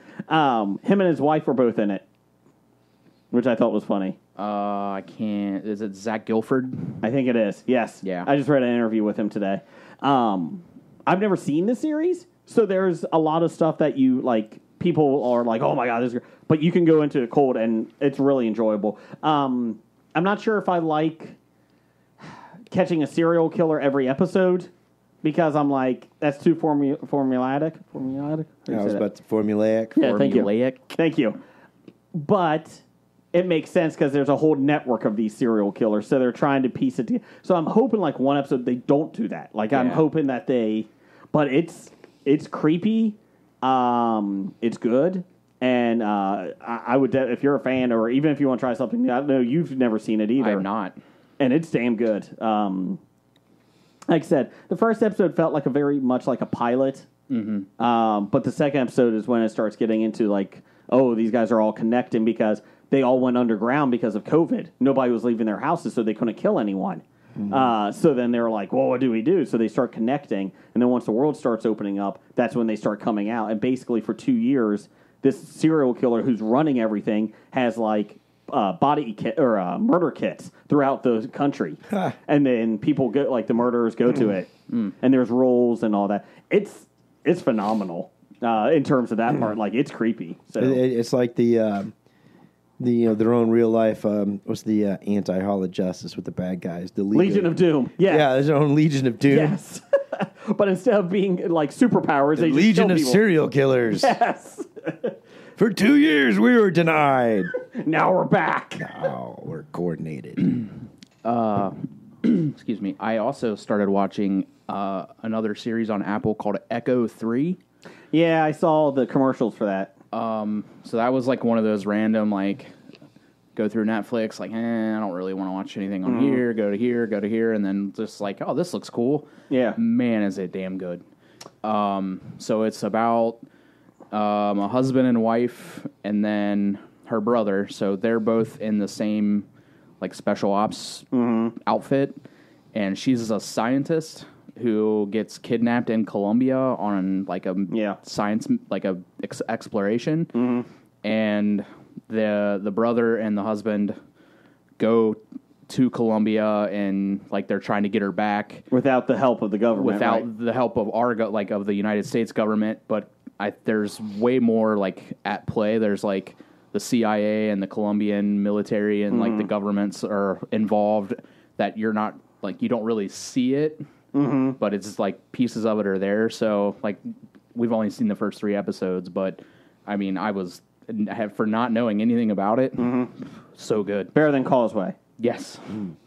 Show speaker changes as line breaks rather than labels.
Um, him and his wife were both in it, which I thought was funny.
uh, I can't. Is it Zach Gilford?
I think it is. Yes.
Yeah.
I just read an interview with him today. Um, I've never seen the series, so there's a lot of stuff that you like. People are like, "Oh my god, this," is great." but you can go into it cold, and it's really enjoyable. Um, I'm not sure if I like catching a serial killer every episode because I'm like that's too formu- formulatic. Formulatic. How
I was about to formulaic.
Yeah, thank you.
Formulaic.
Thank you. But it makes sense because there's a whole network of these serial killers, so they're trying to piece it together. So I'm hoping, like one episode, they don't do that. Like I'm hoping that they, but it's it's creepy. Um, it's good, and uh, I, I would de- if you're a fan, or even if you want to try something. I know you've never seen it either
I have not.
and it's damn good. Um, like I said, the first episode felt like a very much like a pilot, mm-hmm. um, but the second episode is when it starts getting into like, oh, these guys are all connecting because they all went underground because of COVID. Nobody was leaving their houses, so they couldn't kill anyone. Uh, so then they're like, well, what do we do? So they start connecting, and then once the world starts opening up, that's when they start coming out. And basically, for two years, this serial killer who's running everything has like uh, body kit or uh, murder kits throughout the country, and then people go like the murderers go to it, and there's roles and all that. It's it's phenomenal uh, in terms of that part. Like it's creepy. So
It, it- it's like the um, the you know their own real life. Um, what's the uh, anti Hall of Justice with the bad guys? The League
Legion of Doom. Yes.
Yeah, there's their own Legion of Doom.
Yes. but instead of being like superpowers, they just
Legion
kill
of
people.
serial killers.
Yes.
For two years, we were denied.
Now we're back.
Oh, we're coordinated.
Excuse me. I also started watching uh, another series on Apple called Echo Three.
Yeah, I saw the commercials for that.
So that was like one of those random like go through Netflix, like, eh, I don't really want to watch anything on here. Go to here, go to here, and then just like, oh, this looks cool.
Yeah.
man, is it damn good. Um, so it's about um, a husband and wife, and then her brother. So they're both in the same like special ops outfit, and she's a scientist who gets kidnapped in Colombia on like a
Yeah.
science like a ex- exploration, and the the brother and the husband go to Colombia and like they're trying to get her back
Without the help of the government.
without
right?
the help of our go- like of the United States government, but I, there's way more like at play. There's like the CIA and the Colombian military and like
Mm-hmm.
the governments are involved that you're not like you don't really see it,
Mm-hmm.
but it's like pieces of it are there. So like we've only seen the first three episodes, but I mean I was for not knowing anything about it,
Mm-hmm.
so good.
Better than Causeway.
Yes,